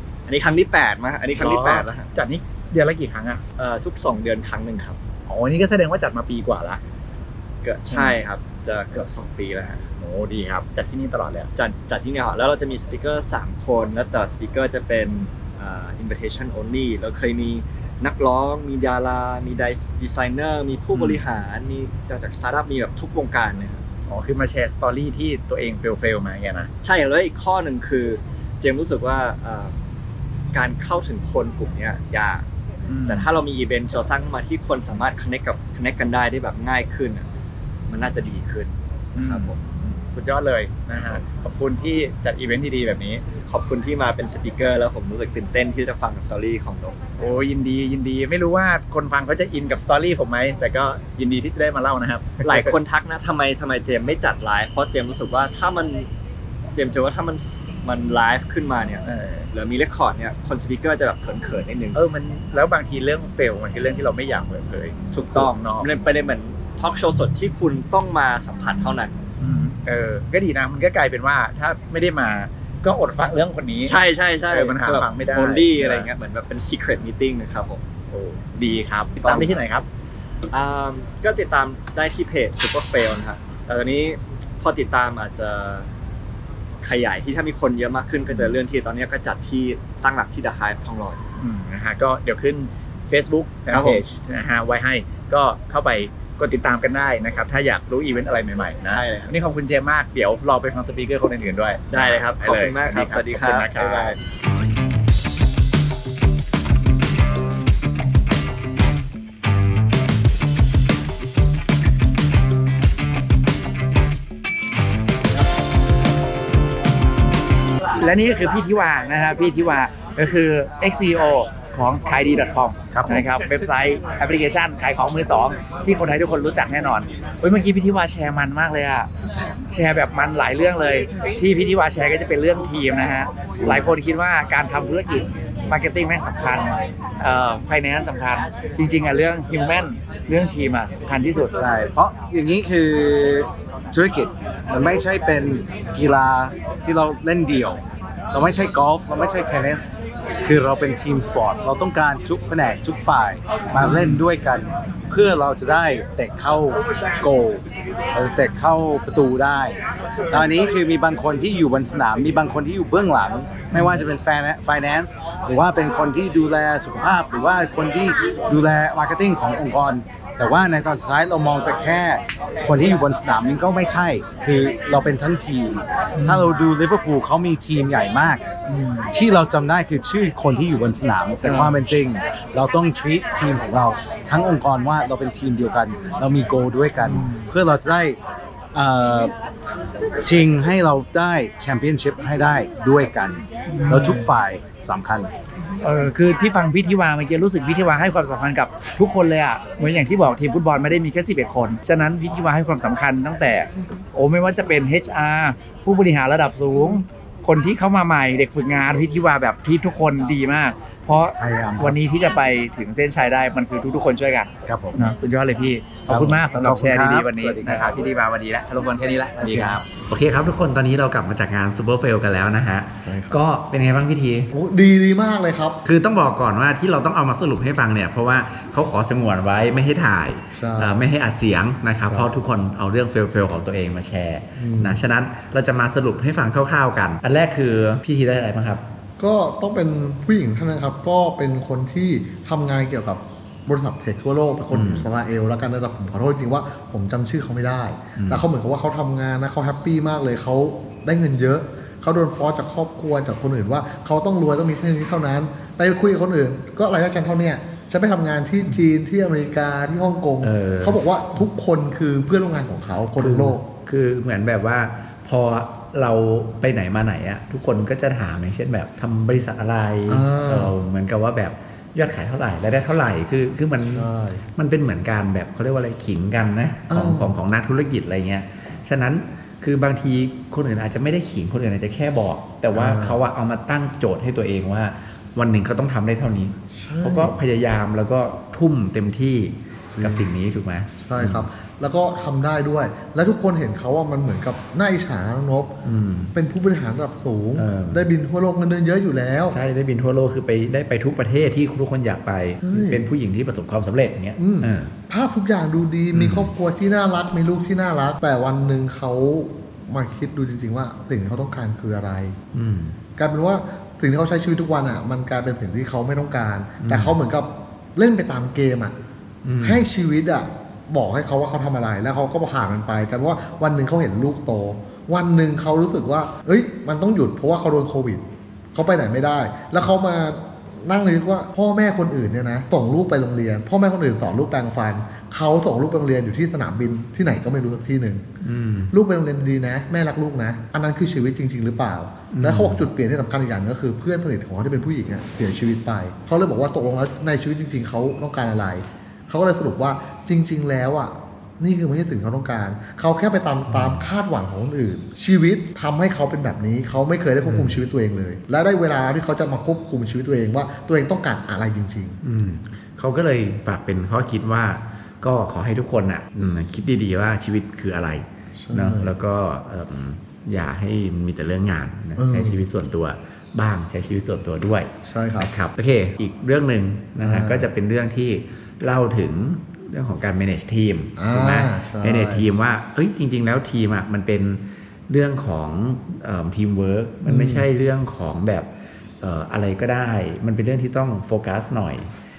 อันนี้ครั้งที่8มาอันนี้ครั้งที่8แล้วฮะจัดนี้เดือนละกี่ครั้งอะเอ่อทุก2เดือนครั้งหนึ่งครับอ๋อนี่ก็แสดงว่าจัดมาปีกว่าละเกือบใช่ครับ จะเกือบ2ปีแล้วฮะโอ้ดีครับ จัดที่นี่ตลอดเลยอะจัดจัดที่เนี่ยครับแล้วเราจะมีสปิเกอร์3คนแล้วแต่สปิเกอร์จะเป็นอ่า invitation only เราเคยมีนักร้องมีดารา มีดีไซเนอร์ มีผู้บริหาร มีจากสตาร์ทอัพมีแบบทุกวงการเลยครับอ๋อคือมาแชร์สตอรี่ที่ตัวเองเฟลเฟลมาไงนะ ใช่แล้วอีกข้อหนึ่งคือ เจมส์รู้สึกว่าอ่าการเข้าถึงคนกลุ่มเนี้ยยาก แต่ถ้าเรามีอีเวนต์เราสร้างขึ้นมาที่คนสามารถ connect กับ connect กันได้ได้แบบง่ายขึ้นอะมันน่าจะดีขึ้นนะครับผมสุดยอดเลยนะฮะขอบคุณที่จัดอีเวนต์ดีๆแบบนี้ ขอบคุณที่มาเป็นสปีกเกอร์ แล้วผมรู้สึกตื่นเต้นที่จะฟังสตอรี่ของนกโอ้ยินดียินดีไม่รู้ว่าคนฟังเขาจะอินกับสตอรี่ผมไหมแต่ก็ยินดีที่จะได้มาเล่านะครับ หลายคนทักนะทำไมทำไมเจมส์ไม่จัดไลฟ์เพราะเจมส์รู้สึกว่าถ้ามันเจมส์เจะว่าถ้ามัน มันไลฟ์ขึ้นมาเนี่ยเออหรือมีเรคคอร์ดเนี่ยคนสปีกเกอร์จะแบบเขินๆนิดนึงเออมันแล้วบางทีเรื่องเฟลมันคือเรื่องที่เราไม่อยากเปิดเผยถูกต้องเนาะมันเป็นเหมือนทอล์กโชว์สดที่คุณต้องมาสัมผัสเท่านั้นอืมเออก็ดีนะมันก็กลายเป็นว่าถ้าไม่ได้มาก็อดฟังเรื่องคนนี้ ใช่ใช่ใช่เออมันหาฟังไม่ได้โอลี่อะไรเงี้ยเหมือนแบบเป็น secret meeting นะครับผมโอ้ดีครับติดตามได้ที่ไหนครับอ่าก็ติดตามได้ที่เพจ Super Fail นะครับแต่ตอนนี้พอติดตามอาจจะ ขยายที่ถ้ามีคนเยอะมากขึ้นก็จะเลื่อนที่ตอนนี้ก็จัดที่ตั้งหลักที่ The Hive ทองหล่ออืมนะฮะก็เดี๋ยวขึ้น Facebook แฟนครับเพผมจนะฮะไว้ให้ก็เข้าไปกดติดตามกันได้นะครับ ถ้าอยากรู้อีเวนต์อะไรใหม่ๆนะใช่เลยครับวันนี้ขอบคุณเจมส์มาก เดี๋ยวรอไปฟังสปีกเกอร์คนอื่นๆด้วย ได้เลยครับไปขอบคุณมากครับ สวัสดีครับขอณนะบ๊ายบาย และนี่ก็คือพี่ทิวานะฮะพี่ทิวาก็คือ XCO ของขายดี .com ครับผม นะครับเว็บไซต์แอปพลิเคชันขายของมือสองที่คนไทยทุกคนรู้จักแน่นอนเฮ้ยเมื่อกี้พิธีวาแชร์มันมากเลยอะแชร์แบบมันหลายเรื่องเลย ที่พิธีวาแชร์ก็จะเป็นเรื่องทีมนะฮะหลายคนคิดว่าการทำธุรกิจมาร์เก็ตติ้งแม่งสำคัญเอ่อไฟแนนซ์สำคัญ จริงๆอะเรื่องฮิวแมนเรื่องทีมอะสำคัญที่สุด ใช่ เพราะอย่างนี้คือธุรกิจมันไม่ใช่เป็นกีฬาที่เราเล่นเดี่ยว เราไม่ใช่กอล์ฟเราไม่ใช่เทนนิสคือเราเป็นทีมสปอร์ตเราต้องการทุกแผนกทุกฝ่ายมาเล่นด้วยกัน เพื่อเราจะได้เตะเข้าโกลเราจะเตะเข้าประตูได้ตอนนี้คือมีบางคนที่อยู่บนสนาม มีบางคนที่อยู่เบื้องหลัง ไม่ว่าจะเป็น finance หรือว่าเป็นคนที่ดูแลสุขภาพ หรือว่าคนที่ดูแล marketing ขององค์กร แต่ว่าในตอนสุดท้ายเรามองแต่แค่คนที่อยู่บนสนามมันก็ไม่ใช่ คือเราเป็นทั้งทีม ถ้าเราดูลิเวอร์พูลเขามีทีมใหญ่มาก ที่เราจำได้คือชื่อคนที่อยู่บนสนาม แต่ความเป็นจริง เราต้อง treat ทีมของเรา ทั้งองค์กรว่าเราเป็นทีมเดียวกัน เรามีโกด้วยกัน เพื่อเราจะได้เอ่อชิงให้เราได้แชมเปี้ยนชิพให้ได้ด้วยกัน แล้วทุกฝ่ายสำคัญ เออคือที่ฟังพิธีวาเมื่อกี้รู้สึกพิธีวาให้ความสำคัญกับทุกคนเลยอะเหมือนอย่างที่บอกทีมฟุตบอลไม่ได้มีแค่11 คน ฉะนั้นพิธีวาให้ความสำคัญตั้งแต่ โอ้ไม่ว่าจะเป็น HR ผู้บริหารระดับสูง คนที่เข้ามาใหม่เด็กฝึกงานพิธีวาแบบที่ทุกคนดีมาก เพราะพยายามครับวันนี้ที่จะไปถึงเส้นชัยได้มันคือทุกๆคนช่วยกันครับผม นะสุดยอดเลยพี่ ขอบคุณมากสำหรับแชร์ดีๆวันนี้สวัสดีครับนะครับพี่ดีมาวันนี้แล้วรบกวนแค่นี้ละสวัสดีครับ โอเคครับทุกคนตอนนี้เรากลับมาจากงานซูเปอร์เฟลกันแล้วนะฮะ ใช่ครับ ก็เป็นไงบ้างพี่ที โอ้ดีดีมากเลยครับ คือต้องบอกก่อนว่าที่เราต้องเอามาสรุปให้ฟังเนี่ยเพราะว่าเขาขอสงวนไว้ไม่ให้ถ่ายใช่เอ่อไม่ให้อัดเสียงนะครับครับเพราะทุกคนเอาเรื่องเฟลเฟลของตัวเองมาแชร์อืม นะฉะนั้นเราจะมาสรุปให้ฟังคร่าวๆกัน อันแรกคือพี่ทีได้อะไรบ้างครับ ก็ต้องเป็นผู้หญิงท่านนะครับ ก็เป็นคนที่ทำงานเกี่ยวกับบริษัทเทคทั่วโลกเป็นคนอืมอิสราเอลแล้วกันนะครับผมขอโทษจริงว่าผมจำชื่อเขาไม่ได้ อืม แต่เขาเหมือนกับว่าเขาทำงานนะเขาแฮปปี้มากเลยเขาได้เงินเยอะ เขาโดนฟอสจากครอบครัวจากคนอื่นว่าเขาต้องรวยต้องมีแค่นี้เท่านั้น ไปคุยกับคนอื่น ก็รายได้ฉันเท่าเนี้ยฉันไปทำงานที่จีนที่อเมริกาที่ฮ่องกงเออ เขาบอกว่าทุกคนคือเพื่อนร่วมงานของเขาคนทั้งโลก คือเหมือนแบบว่าพอ เราไปไหนมาไหนอะทุกคนก็จะถามอย่างเช่นแบบทำบริษัทอะไรอ่าเออเหมือนกับว่าแบบยอดขายเท่าไหร่รายได้เท่าไหร่คือคือมันใช่มันเป็นเหมือนการแบบเขาเรียกว่าอะไรขิงกันนะของอ่าของของนักธุรกิจอะไรเงี้ยฉะนั้นคือบางทีคนอื่นอาจจะไม่ได้ขิงคนอื่นอาจจะแค่บอก แต่ว่าเขาอะเอามาตั้งโจทย์ให้ตัวเองว่า วันหนึ่งเขาต้องทำได้เท่านี้ใช่เขาก็พยายามแล้วก็ทุ่มเต็มที่กับจริงสิ่งนี้ถูกไหมใช่ครับ แล้วก็ทำได้ด้วย และทุกคนเห็นเขาว่ามันเหมือนกับน่าอิจฉาน้องนบอืมเป็นผู้บริหารระดับสูงเออได้บินทั่วโลกเงินเดือนเยอะอยู่แล้ว ใช่ ได้บินทั่วโลกคือไปได้ไปทุกประเทศที่ทุกคนอยากไปใช่เป็นผู้หญิงที่ประสบความสำเร็จอย่างเงี้ยอืมเออภาพทุกอย่างดูดีอืมมีครอบครัวที่น่ารัก มีลูกที่น่ารัก แต่วันหนึ่งเขามาคิดดูจริง ๆ ว่าสิ่งที่เขาต้องการคืออะไรอืมกลายเป็นว่าสิ่งที่เขาใช้ชีวิตทุกวันอะ มันกลายเป็นสิ่งที่เขาไม่ต้องการอืมแต่เขาเหมือนกับเล่นไปตามเกมอะอืมให้ชีวิตอะ บอกให้เขาว่าเขาทำอะไร แล้วเขาก็ผ่านมันไปกลายเป็นว่าวันหนึ่งเขาเห็นลูกโต วันหนึ่งเขารู้สึกว่า เอ้ย มันต้องหยุดเพราะว่าเขาโดนโควิดเขาไปไหนไม่ได้ แล้วเขามานั่งนึกว่าพ่อแม่คนอื่นเนี่ยนะส่งลูกไปโรงเรียน พ่อแม่คนอื่นสอนลูกแปรงฟันเขาส่งลูกไปโรงเรียนอยู่ที่สนามบินที่ไหนก็ไม่รู้สักที่หนึ่งอืมลูกไปโรงเรียนดีนะ แม่รักลูกนะ อันนั้นคือชีวิตจริง ๆ หรือเปล่าอืมแล้วเขาบอกจุดเปลี่ยนที่สำคัญอีกอย่างหนึงก็คือเพื่อนสนิทของเขาที่เป็นผู้หญิงอะเสียชีวิตไปเขาเลยบอกว่าตกลงแล้วในชีวิตจริง ๆเขาต้องการอะไร เขาก็เลยสรุปว่าจริง ๆ แล้วอะนี่คือไม่ใช่สิ่งที่เขาต้องการ เขาแค่ไปตามตามคาดหวังของคนอื่น ชีวิตทำให้เขาเป็นแบบนี้ เขาไม่เคยได้ควบคุมชีวิตตัวเองเลย และได้เวลาที่เขาจะมาควบคุมชีวิตตัวเองว่าตัวเองต้องการอะไรจริงอืมเขาก็เลยฝากเป็นข้อคิดว่า ก็ขอให้ทุกคนอะอืมคิดดีๆว่าชีวิตคืออะไรใช่เนอะแล้วก็เอิ่มอย่าให้มีแต่เรื่องงานนะเออใช้ชีวิตส่วนตัว บ้างใช้ชีวิตส่วนตัวด้วยๆใช่ครับนะครับโอเค อีกเรื่องหนึ่งนะฮะอ่าก็จะเป็นเรื่องที่เล่าถึงเรื่องของการ manage ทีมอ่าถูกไหมใช่ manage ทีมว่าเอ้ยจริง ๆ แล้วทีมอะมันเป็นเรื่องของทีมเวิร์กมันไม่ใช่เรื่องของแบบเอ่ออะไรก็ได้ มันเป็นเรื่องที่ต้องโฟกัสหน่อย